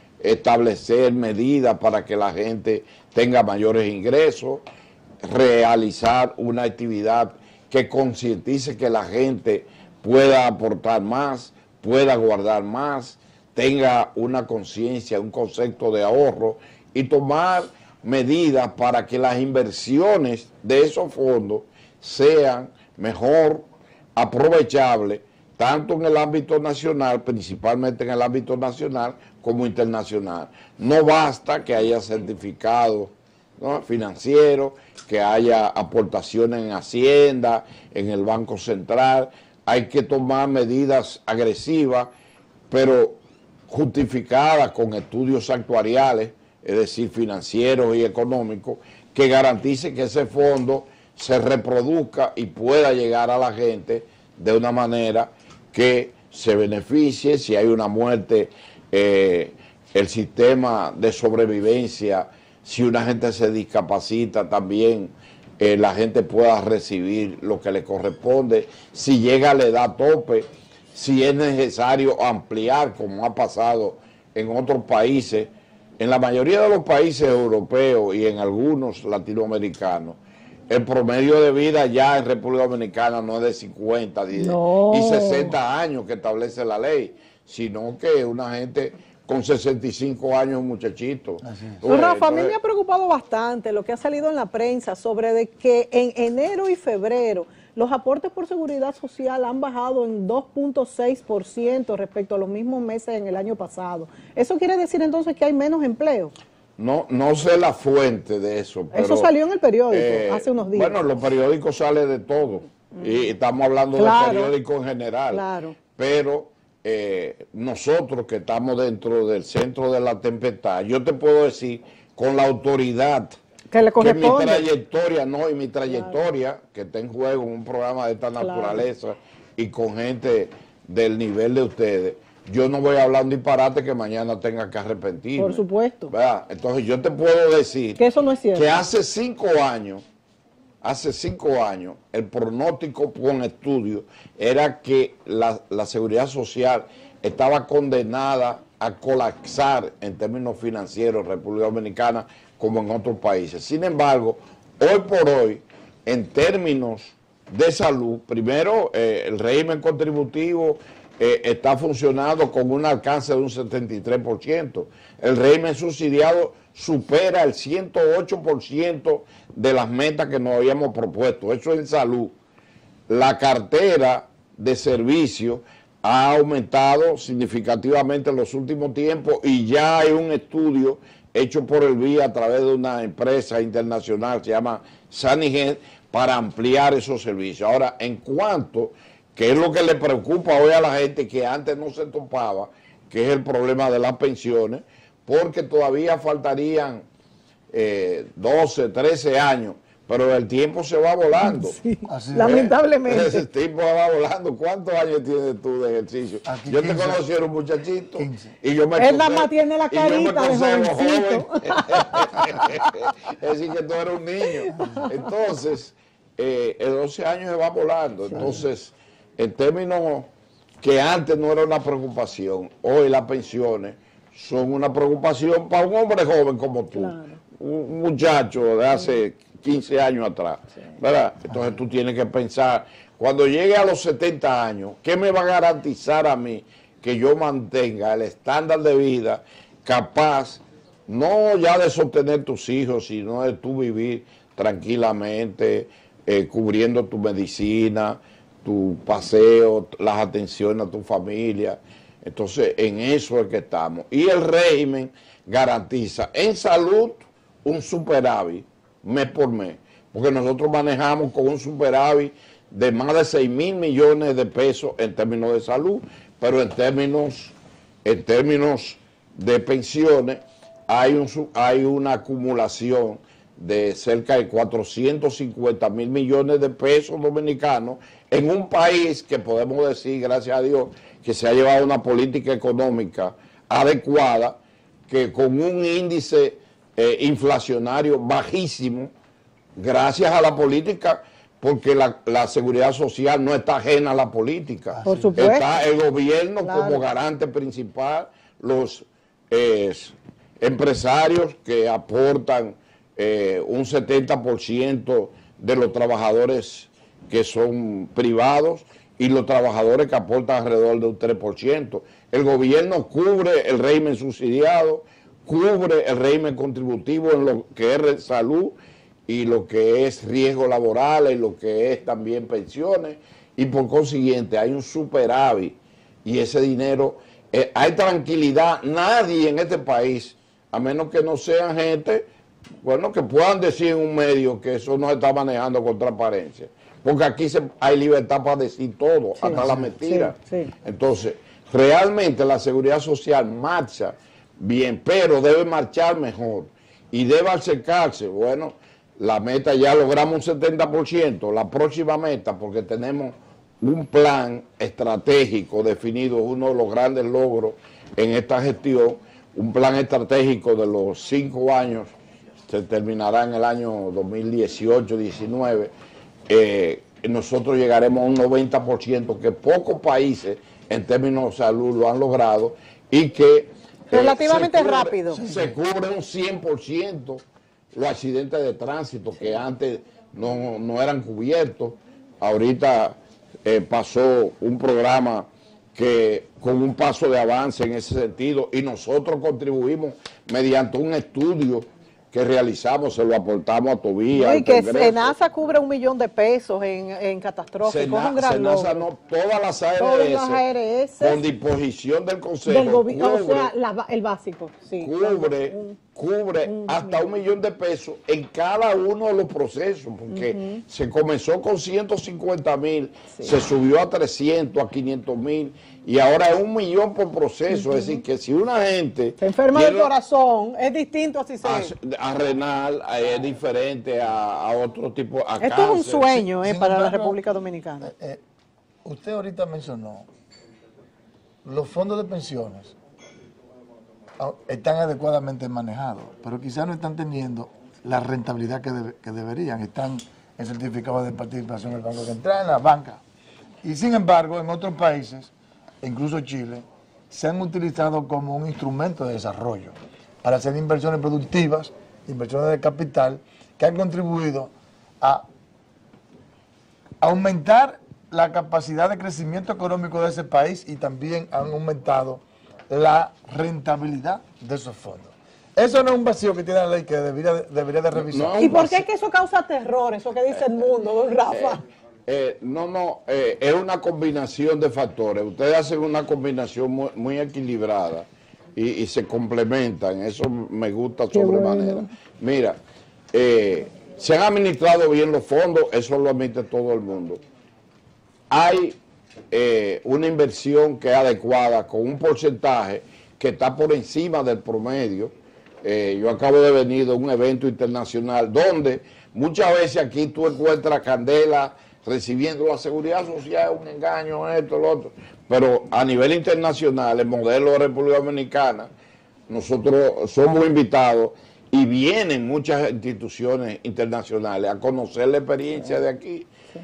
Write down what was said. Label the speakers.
Speaker 1: establecer medidas para que la gente tenga mayores ingresos, realizar una actividad que concientice que la gente pueda aportar más, pueda guardar más, tenga una conciencia, un concepto de ahorro y tomar medidas para que las inversiones de esos fondos sean mejor aprovechables, tanto en el ámbito nacional, principalmente en el ámbito nacional, como internacional. No basta que haya certificados ¿no? financieros, que haya aportaciones en Hacienda, en el Banco Central. Hay que tomar medidas agresivas, pero justificadas con estudios actuariales, es decir, financieros y económicos, que garanticen que ese fondo se reproduzca y pueda llegar a la gente de una manera que se beneficie, si hay una muerte, eh, el sistema de sobrevivencia, si una gente se discapacita también, eh, la gente pueda recibir lo que le corresponde, si llega a la edad tope, si es necesario ampliar, como ha pasado en otros países, en la mayoría de los países europeos y en algunos latinoamericanos, el promedio de vida ya en República Dominicana no es de 50 di-
Speaker 2: No.
Speaker 1: y 60 años que establece la ley, sino que una gente con 65 años, muchachito. Ves,
Speaker 2: Rafa, a mí me ha preocupado bastante lo que ha salido en la prensa sobre de que en enero y febrero los aportes por seguridad social han bajado en 2.6% respecto a los mismos meses en el año pasado. ¿Eso quiere decir entonces que hay menos empleo?
Speaker 1: No, no sé la fuente de eso. Pero,
Speaker 2: Eso salió en el periódico
Speaker 1: eh,
Speaker 2: hace unos días.
Speaker 1: Bueno, los periódicos salen de todo. Y estamos hablando
Speaker 2: Claro.
Speaker 1: de periódicos en general.
Speaker 2: Claro.
Speaker 1: Pero eh, nosotros que estamos dentro del centro de la tempestad, yo te puedo decir con la autoridad
Speaker 2: Que le
Speaker 1: mi
Speaker 2: corresponde.
Speaker 1: trayectoria, no, y mi trayectoria, que está en juego en un programa de esta
Speaker 2: Claro.
Speaker 1: naturaleza y con gente del nivel de ustedes, yo no voy a hablar un disparate que mañana tenga que arrepentirme.
Speaker 2: Por supuesto.
Speaker 1: ¿verdad? Entonces yo te puedo decir
Speaker 2: Que eso no es cierto.
Speaker 1: que hace cinco años, hace cinco años, el pronóstico con estudio era que la, la seguridad social estaba condenada a colapsar en términos financieros en República Dominicana como en otros países. Sin embargo, hoy por hoy, en términos de salud, primero, eh, el régimen contributivo eh, está funcionando con un alcance de un 73%. El régimen subsidiado supera el 108% de las metas que nos habíamos propuesto. Eso en salud. La cartera de servicios ha aumentado significativamente en los últimos tiempos y ya hay un estudio hecho por el VIA a través de una empresa internacional, se llama Sanigen, para ampliar esos servicios. Ahora, en cuanto, que es lo que le preocupa hoy a la gente que antes no se topaba, que es el problema de las pensiones, porque todavía faltarían 12, eh, 13 años pero el tiempo se va volando.
Speaker 2: lamentablemente.
Speaker 1: El tiempo va volando. ¿Cuántos años tienes tú de ejercicio? yo te conocí, era un muchachito. Y yo me
Speaker 2: Él nada más tiene la carita de jovencito.
Speaker 1: es decir, que tú eres un niño. Entonces, eh, en 12 años se va volando. Entonces, en términos que antes no era una preocupación, hoy las pensiones son una preocupación para un hombre joven como tú. Un muchacho de hace 15 años atrás. ¿verdad? Entonces tú tienes que pensar, cuando llegue a los 70 años, ¿qué me va a garantizar a mí que yo mantenga el estándar de vida capaz, no ya de sostener tus hijos, sino de tú vivir tranquilamente, eh, cubriendo tu medicina, tu paseo, las atenciones a tu familia. Entonces, en eso es que estamos. Y el régimen garantiza en salud un superávit mes por mes, porque nosotros manejamos con un superávit de más de 6 mil millones de pesos en términos de salud, pero en términos, en términos de pensiones hay, un, hay una acumulación de cerca de 450 mil millones de pesos dominicanos en un país que podemos decir, gracias a Dios, que se ha llevado una política económica adecuada, que con un índice eh, inflacionario bajísimo, gracias a la política, porque la, seguridad social no está ajena a la política.
Speaker 2: Por supuesto.
Speaker 1: Está el gobierno como garante principal, los eh, empresarios que aportan eh, un 70% de los trabajadores que son privados y los trabajadores que aportan alrededor de un 3%. El gobierno cubre el régimen subsidiado, cubre el régimen contributivo en lo que es salud y lo que es riesgo laboral y lo que es también pensiones y por consiguiente hay un superávit y ese dinero, eh, hay tranquilidad, nadie en este país, a menos que no sean gente, bueno, que puedan decir en un medio que eso no se está manejando con transparencia, porque aquí se, hay libertad para decir todo, hasta la mentira. Entonces, realmente la seguridad social marcha bien, pero debe marchar mejor y debe acercarse. Bueno, la meta ya logramos un 70%, la próxima meta, porque tenemos un plan estratégico definido, uno de los grandes logros en esta gestión, un plan estratégico de los cinco años, se terminará en el año 2018-19, eh, nosotros llegaremos a un 90% que pocos países en términos de salud lo han logrado y que
Speaker 2: Relativamente rápido.
Speaker 1: Se cubre un 100% los accidentes de tránsito que antes no, eran cubiertos. Ahorita eh, pasó un programa que con un paso de avance en ese sentido y nosotros contribuimos mediante un estudio que realizamos, se lo aportamos a Tobías.
Speaker 2: Y que Senasa cubre un millón de pesos en, en
Speaker 1: gran Senasa no, todas las ARS,
Speaker 2: todas las ARS
Speaker 1: con disposición del Consejo.
Speaker 2: Del o sea, el básico, sí.
Speaker 1: Cubre, cubre hasta un millón de pesos en cada uno de los procesos, porque se comenzó con 150 mil, se subió a 300, a 500 mil y ahora es un millón por proceso. Es decir, que si una gente.
Speaker 2: Se enferma del corazón, es distinto así se.
Speaker 1: A, renal, es diferente a, otro tipo.
Speaker 2: Esto es un sueño eh, para la República Dominicana. Eh, eh,
Speaker 3: usted ahorita mencionó los fondos de pensiones están adecuadamente manejados, pero quizás no están teniendo la rentabilidad que, deberían. Están en certificados de participación del Banco Central, en la banca. Y sin embargo, en otros países incluso Chile, se han utilizado como un instrumento de desarrollo para hacer inversiones productivas inversiones de capital, que han contribuido a aumentar la capacidad de crecimiento económico de ese país y también han aumentado la rentabilidad de esos fondos. Eso no es un vacío que tiene la ley que debería, debería de revisar.
Speaker 1: No,
Speaker 2: ¿Y por qué es que eso causa terror, eso que dice el mundo, don Rafa?
Speaker 1: Eh, no, no, eh, es una combinación de factores. Ustedes hacen una combinación muy, muy equilibrada y, y se complementan. Eso me gusta
Speaker 2: Qué
Speaker 1: sobremanera.
Speaker 2: bueno.
Speaker 1: Mira, eh, se han administrado bien los fondos, eso lo admite todo el mundo. Hay eh, una inversión que es adecuada con un porcentaje que está por encima del promedio. Eh, yo acabo de venir de un evento internacional donde muchas veces aquí tú encuentras candela recibiendo la seguridad social, un engaño, esto, lo otro. Pero a nivel internacional, el modelo de República Dominicana, nosotros somos invitados y vienen muchas instituciones internacionales a conocer la experiencia de aquí.